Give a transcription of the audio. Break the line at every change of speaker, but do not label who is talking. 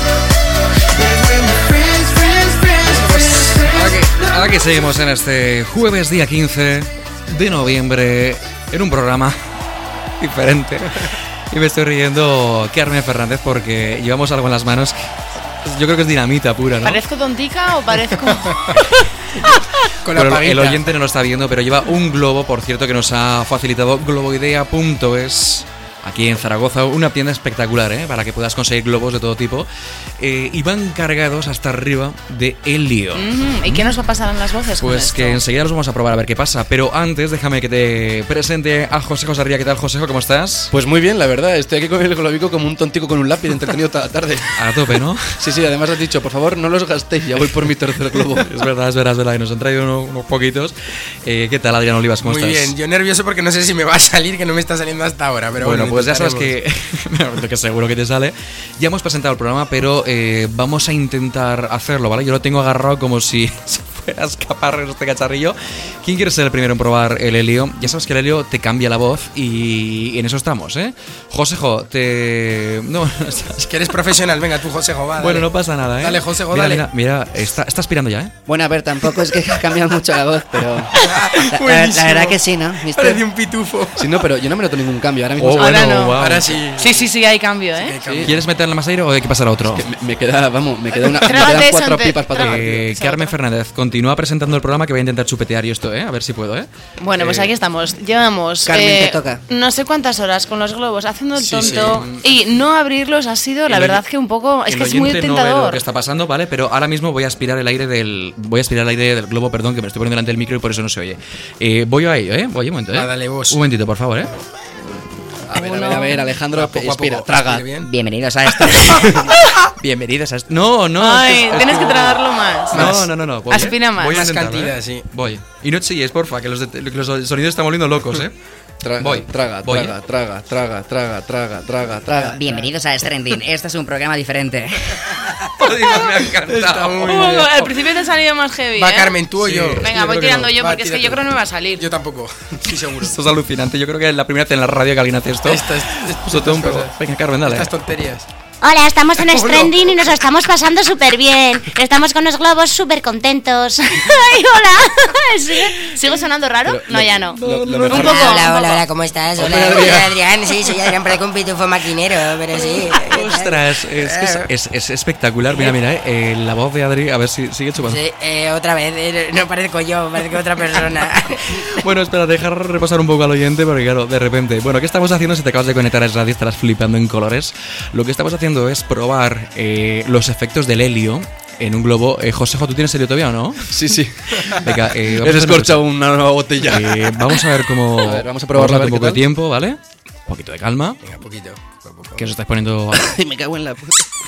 Ahora que seguimos en este jueves día 15 de noviembre en un programa diferente. Y me estoy riendo Carmen Fernández porque llevamos algo en las manos que yo creo que es dinamita pura, ¿no?
¿Parezco tontica o parezco.?
Con la
Bueno,
paguita.
el oyente no lo está viendo, pero lleva un globo, por cierto, que nos ha facilitado globoidea.es. Aquí en Zaragoza, una tienda espectacular, ¿eh? Para que puedas conseguir globos de todo tipo. Eh, y van cargados hasta arriba de helio.
Mm, ¿Y qué nos va a pasar en las voces? con
Pues
esto?
que enseguida los vamos a probar a ver qué pasa. Pero antes, déjame que te presente a José José Ría. ¿Qué tal, José? ¿Cómo estás?
Pues muy bien, la verdad. Estoy aquí con el globico como un tontico con un lápiz entretenido toda la tarde.
A tope, ¿no?
Sí, sí, además has dicho, por favor, no los gastéis, ya voy por mi tercer globo.
Es verdad, es verdad, es verdad. Y nos han traído uno- unos poquitos. Eh, ¿Qué tal, Adrián Olivas? ¿Cómo
Muy
estás?
bien, yo nervioso porque no sé si me va a salir, que no me está saliendo hasta ahora, pero bueno.
bueno, pues ya sabes
intentaremos.
que, lo que seguro que te sale. Ya hemos presentado el programa, pero eh, vamos a intentar hacerlo, ¿vale? Yo lo tengo agarrado como si se fuera a escapar este cacharrillo. ¿Quién quiere ser el primero en probar el helio? Ya sabes que el helio te cambia la voz y en eso estamos, ¿eh? Josejo, te... No, no estás-
Es que eres profesional, venga tú, José Jová.
Bueno,
pues,
no pasa nada, ¿eh?
Ah, Dale, Josejo,
Mira,
dale.
Mira, mira, está, está aspirando ya, ¿eh?
Bueno, a ver, tampoco es que ha cambiado mucho la voz, pero.
Ah,
La, la- la
Buenísimo.
verdad que sí, ¿no? mister?
Parece un pitufo.
Sí, no, pero yo no me noto ningún cambio. Ahora mismo
Oh,
Ahora
bueno,
no.
wow.
Ahora sí.
Sí, sí, sí, hay cambio, ¿eh?
Sí.
¿Quieres meterle más aire o hay que pasar a otro?
que me, me queda, vamos, me, queda una, me
Trágate
quedan
eso
cuatro
antes,
pipas para
trágate.
tomar.
Ah,
Eh,
Esa
Carmen
otra.
Fernández, continúa presentando el programa que voy a intentar chupetear yo esto, ¿eh? A ver si puedo, ¿eh?
Bueno, pues
Eh,
aquí estamos. Llevamos eh,
Carmen, te toca.
no sé cuántas horas con los globos haciendo el
Sí, sí.
tonto y no abrirlos ha sido, la
El
verdad,
oy-
que un poco. Es
el
que es muy
oyente No ve lo
tentador.
que está pasando, ¿vale? Pero ahora mismo voy a aspirar el aire del. Voy a aspirar el aire del globo, perdón, que me estoy poniendo delante del micro y por eso no se oye. Eh, voy a ello, ¿eh? Voy un momento, ¿eh?
Va, dale vos.
Un momentito, por favor, ¿eh?
A ver, a ver, a ver, Alejandro,
pues,
poco a
espera,
poco,
traga.
respire bien.
Bienvenidos a esto.
Bienvenidos a. este- est- No, no. es-
Ay,
es
tienes que
como-
tragarlo más.
No, no, no, no. voy, ¿eh?
Aspira más.
Voy a
Más
intentarlo,
cantidad,
¿eh?
sí.
Voy. Y no chilles, porfa, que los, det- que los sonidos están volviendo locos, ¿eh?
Traga,
Voy.
traga,
Voy,
traga, traga, traga, traga, traga, traga, traga.
Bienvenidos a Stranding. Este es un programa diferente.
me
Está
ha encantado.
muy
Un poco,
bien.
Uh, al principio te ha salido más heavy.
Va
¿eh?
Carmen, tú
Sí.
o yo.
Venga,
Venga, voy
creo que
tirando
no.
yo
Va,
porque es que
tira
yo
tú.
creo que no me va a salir.
Yo tampoco, sí seguro.
Esto es alucinante. Yo creo que es la primera vez en la radio que alguien hace esto.
Esto es-
Sobre todo un
estas
poco.
cosas.
Venga, Carmen, dale.
Estas tonterías.
Hola, estamos en
¿Cómo no?
Stranding y nos lo estamos pasando súper bien. Estamos con los globos súper contentos. ¡Ay, hola! Sí.
¿Sigo sonando raro?
Pero
no,
lo-
ya no.
lo- lo
un
mejor-
poco.
Hola,
un
hola,
poco.
hola, ¿cómo estás? Hola,
Hola,
soy
Adrián.
Adrián, sí, soy Adrián Pareco, un pitufo maquinero, pero sí.
Ostras, es, que es, es- es espectacular. Mira, mira, eh, eh, la voz de Adri, a ver si sigue chupando.
Sí, eh, otra vez, eh, no parezco yo, parezco otra persona.
Bueno, espera, dejar reposar un poco al oyente porque, claro, de repente. Bueno, ¿qué estamos haciendo? Si te acabas de conectar a Es radio, estarás flipando en colores. Lo que estamos haciendo es probar eh, los efectos del helio en un globo. Eh, Josejo, ¿tú tienes helio todavía o no?
Sí, sí.
Venga, eh, vamos a
Les
hacer una
escorcha una nueva botella.
cosa. Eh, vamos a ver cómo.
A ver, vamos a probarlo,
con
a ver
un
qué
poco de
tal.
tiempo, ¿vale? Un poquito de calma.
Venga, poquito. poco a poco.
Que os estáis poniendo.
Ay, me cago en la puta.